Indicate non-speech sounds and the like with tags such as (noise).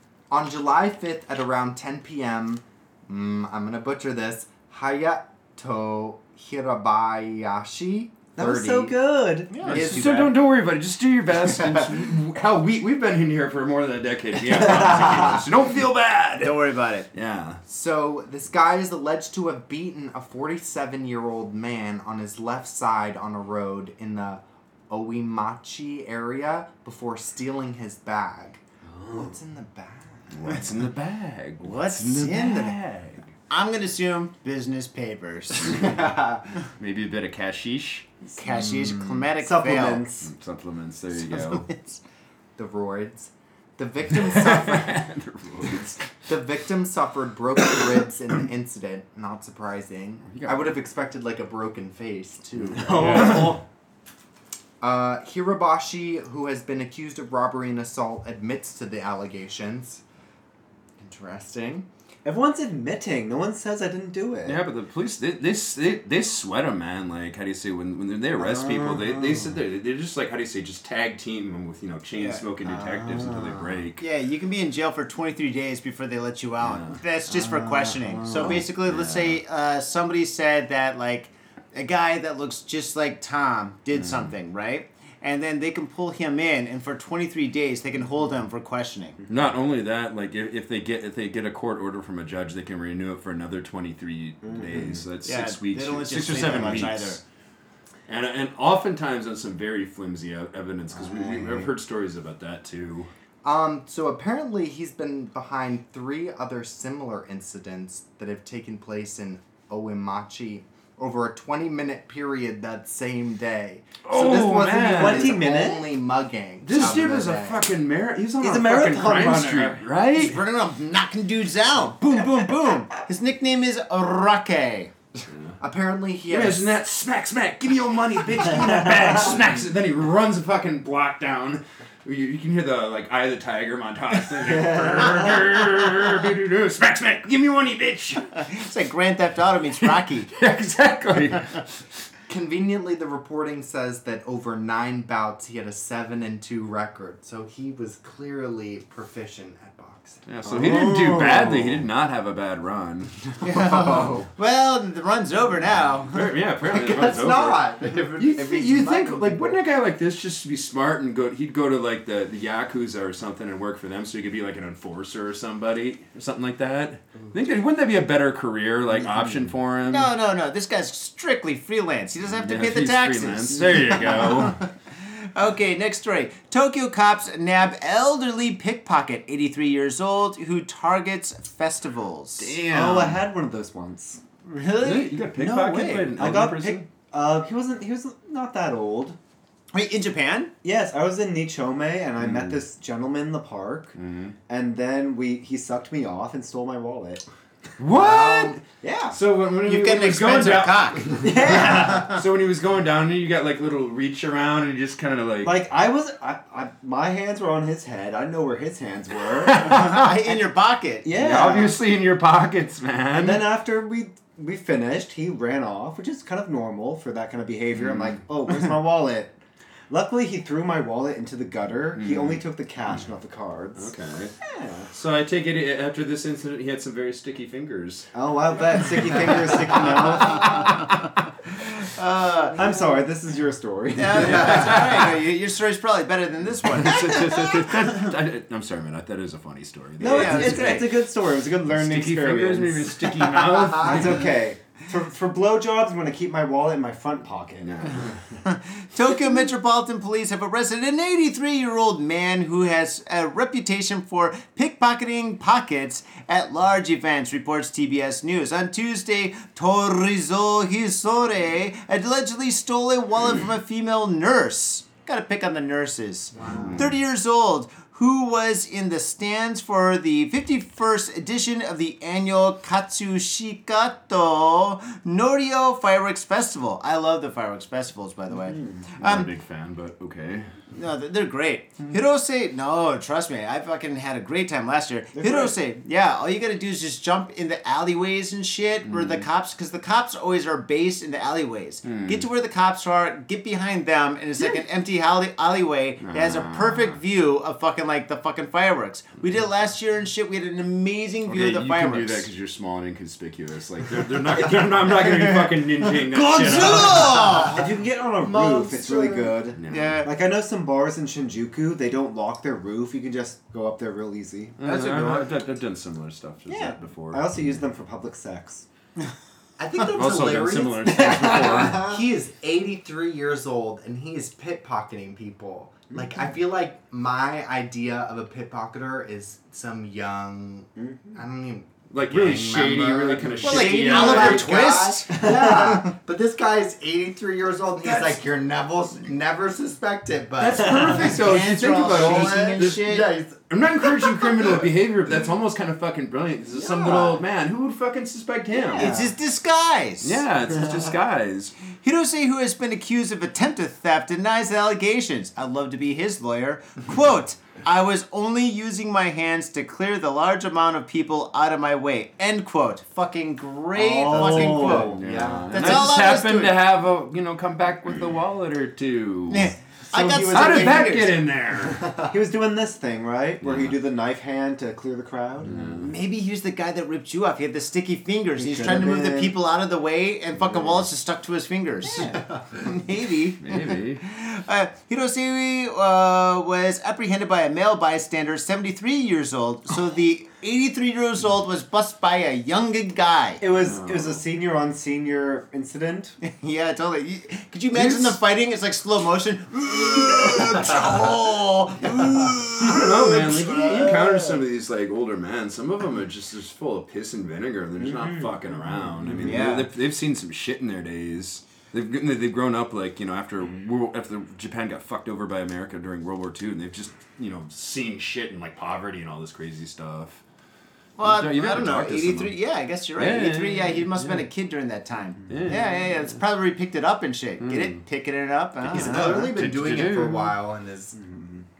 On July 5th at around 10 p.m., mm, I'm gonna butcher this, Hayato Hirabayashi, that was so good. Yeah, Is- So bad. don't don't worry about it. Just do your best. And just- (laughs) hell, we we've been in here for more than a decade. We have problems, so don't feel bad. Don't worry about it. Yeah. So this guy is alleged to have beaten a 47 year old man on his left side on a road in the Oimachi area before stealing his bag. Oh. What's in the bag? What's in the bag? What's in the bag? I'm gonna assume business papers. (laughs) Maybe a bit of cashish. Cashish, climatic Supplements. Supplements. There you fail. go. The roids. The victim (laughs) suffered. The the, victim suffered broken ribs in the incident. Not surprising. I would have expected like a broken face too. Yeah. (laughs) Uh, Hirabashi, who has been accused of robbery and assault, admits to the allegations. Interesting. Everyone's admitting. No one says I didn't do it. Yeah, but the police they they they, they sweat them, man. Like how do you say when when they arrest people, they they sit there. They're just like how do you say just tag team them with you know chain Yeah. smoking detectives until they ah. break. Yeah, you can be in jail for 23 days before they let you out. Yeah. That's just for questioning. So ah. basically, let's say uh, somebody said that like a guy that looks just like Tom did mm. something, right? And then they can pull him in, and for 23 days they can hold him for questioning. Not only that, like if, if they get if they get a court order from a judge, they can renew it for another twenty days. So that's Yeah, six weeks, six or seven weeks. either. And and oftentimes on some very flimsy evidence because we we've heard stories about that too. Um, so apparently he's been behind three other similar incidents that have taken place in Oimachi over a 20 minute period that same day. So oh, this Oh, wasn't man. even 20 minutes? only mugging. This dude the was a day. fucking mar- He's on He's a, a fucking marathon crime runner. streak, He's running up, knocking dudes out. Boom, boom, boom. His nickname is Rake. (laughs) Apparently he Yeah, had isn't that smack smack? Give me your money, bitch! Give me that bag! Smacks it. Then he runs a fucking block down. You, you can hear the like Eye of the Tiger montage thing. (laughs) (laughs) smack smack! Give me one, you bitch! (laughs) It's like Grand Theft Auto meets Rocky. yeah, exactly. Conveniently, the reporting says that over nine bouts, he had a seven and two record. So he was clearly proficient at boxing. Yeah, so he didn't do badly. He did oh. not have a bad run. (laughs) well, the run's over now. Yeah, apparently the (laughs) That's run's over. not. (laughs) You, th- you think like wouldn't a guy like this just be smart and go? He'd go to like the, the yakuza or something and work for them, so he could be like an enforcer or somebody or something like that. Mm. Think that wouldn't that be a better career like option mm. for him? No, no, no. This guy's strictly freelance. He doesn't have to Yeah, pay the he's taxes. freelance. There you go. Okay, next story. Tokyo cops nab elderly pickpocket, 83 years old, who targets festivals. Damn. Oh, I had one of those once. Really? You got No pickpocketed way. I got person? picked. Uh, he wasn't. He was not that old. Wait, in Japan? Yes, I was in Nichome and I Mm. met this gentleman in the park, Mhm. and then we he sucked me off and stole my wallet. What? Yeah. So when, when You he, get when an he was going expensive down, cock. (laughs) (laughs) Yeah. so when he was going down, you got like little reach around and you just kind of like. like I was, I, I, my hands were on his head. I know where his hands were. (laughs) in your pocket. yeah. Obviously in your pockets, man. And then after we we finished, he ran off, which is kind of normal for that kind of behavior. I'm Mm. like, oh, where's my wallet? Luckily, he threw my wallet into the gutter. He Mm. only took the cash, not the cards. Okay. Yeah. So I take it after this incident, he had some very sticky fingers. Oh, I bet. Sticky fingers, sticky mouth. (laughs) Uh, I'm sorry, this is your story. yeah, yeah, that's all right. (laughs) Your, your story's probably better than this one. I, am sorry, man. That is a funny story. No, Yeah, it's, it's it's, a good story. It was a good learning sticky fingers, maybe sticky mouth. (laughs) it's okay. For, for blowjobs, I'm going to keep my wallet in my front pocket. (laughs) Tokyo Metropolitan Police have arrested an 83 year old man who has a reputation for pickpocketing pockets at large events, reports TBS News. On Tuesday, Torizo Hisore allegedly stole a wallet from a female nurse. Gotta pick on the nurses. 30 years old. Who was in the stands for the 51st edition of the annual Katsushikato Noryo Fireworks Festival? I love the fireworks festivals, by the way. I'm not a Um, big fan, but okay. No, they're- they're great. Mm-hmm. Hirose, no, trust me, I fucking had a great time last year. They're Hirose, yeah, all you gotta do is just jump in the alleyways and shit where the mm-hmm. cops, because the cops always are based in the alleyways. Mm. Get to where the cops are, get behind them, and it's like an empty alley- alleyway that has a perfect ah. view of fucking like the fucking fireworks. We did it mm-hmm. last year and shit. We had an amazing view Okay, of the fireworks. you can do that because you're small and inconspicuous. Like they're, they're not. I'm not, I'm not gonna be fucking ninjaing that shit. (laughs) Godzilla! If you can get on a roof, it's really good. Yeah. yeah. Like I know some bars in Shinjuku, they don't lock their roof. You can just go up there real easy. That's a Uh, good one. I've, I've, I've done similar stuff just Yeah. that before. I also use them for public sex. I think that's I've also done hilarious. similar (laughs) stuff before. (laughs) he is 83 years old and he is pickpocketing people. Like, I feel like my idea of a pickpocketer is some young, I don't even. Like really shady, member. really kind of Well, like shady. Oliver That Twist? guy- (laughs) yeah, but this guy is 83 years old. And he's That's- like, you're never, never suspect it, but That's perfect. though. (laughs) if you think are all about it, and this- shit. Yeah, he's, I'm not encouraging criminal behavior, but that's almost kind of fucking brilliant. This is some Yeah. little old man. Who would fucking suspect him? It's his disguise. Yeah, it's his disguise. (laughs) Hirose, who has been accused of attempted theft, denies the allegations. I'd love to be his lawyer. Quote, I was only using my hands to clear the large amount of people out of my way. End quote. Fucking great Oh. fucking quote. Yeah. And That's I all just I was happened doing. to have a, you know, come back with a wallet or two. Yeah. I got was How did that fingers. get in there? (laughs) He was doing this thing, right? Where Yeah. you do the knife hand to clear the crowd. Maybe he was the guy that ripped you off. He had the sticky fingers. He He's could trying to have move the been. people out of the way, and fucking Wallace just stuck to his fingers. (laughs) Maybe. Maybe. (laughs) Uh, Hirosiri uh, was apprehended by a male bystander, 73 years old. So the 83 years old was busted by a young guy. It was it was a senior on senior incident. yeah, totally. You- Could you imagine the fighting? It's like slow motion. I don't know, man. Like you, you encounter some of these like older men. Some of them are just just full of piss and vinegar. And they're just not mm-hmm. fucking around. I mean, Yeah. they've, they've seen some shit in their days. They've they've grown up like you know after mm-hmm. world after Japan got fucked over by America during World War II, and they've just you know seen shit and like poverty and all this crazy stuff. Well, You've I don't know. 83. Yeah, I guess you're right. Yeah, 83. Yeah, yeah, he must have been a kid during that time. Yeah, Yeah. yeah, yeah. It's probably where he picked it up and shit. Get it? Picking it up. I he's don't clearly been doing it for a while and has mm-hmm.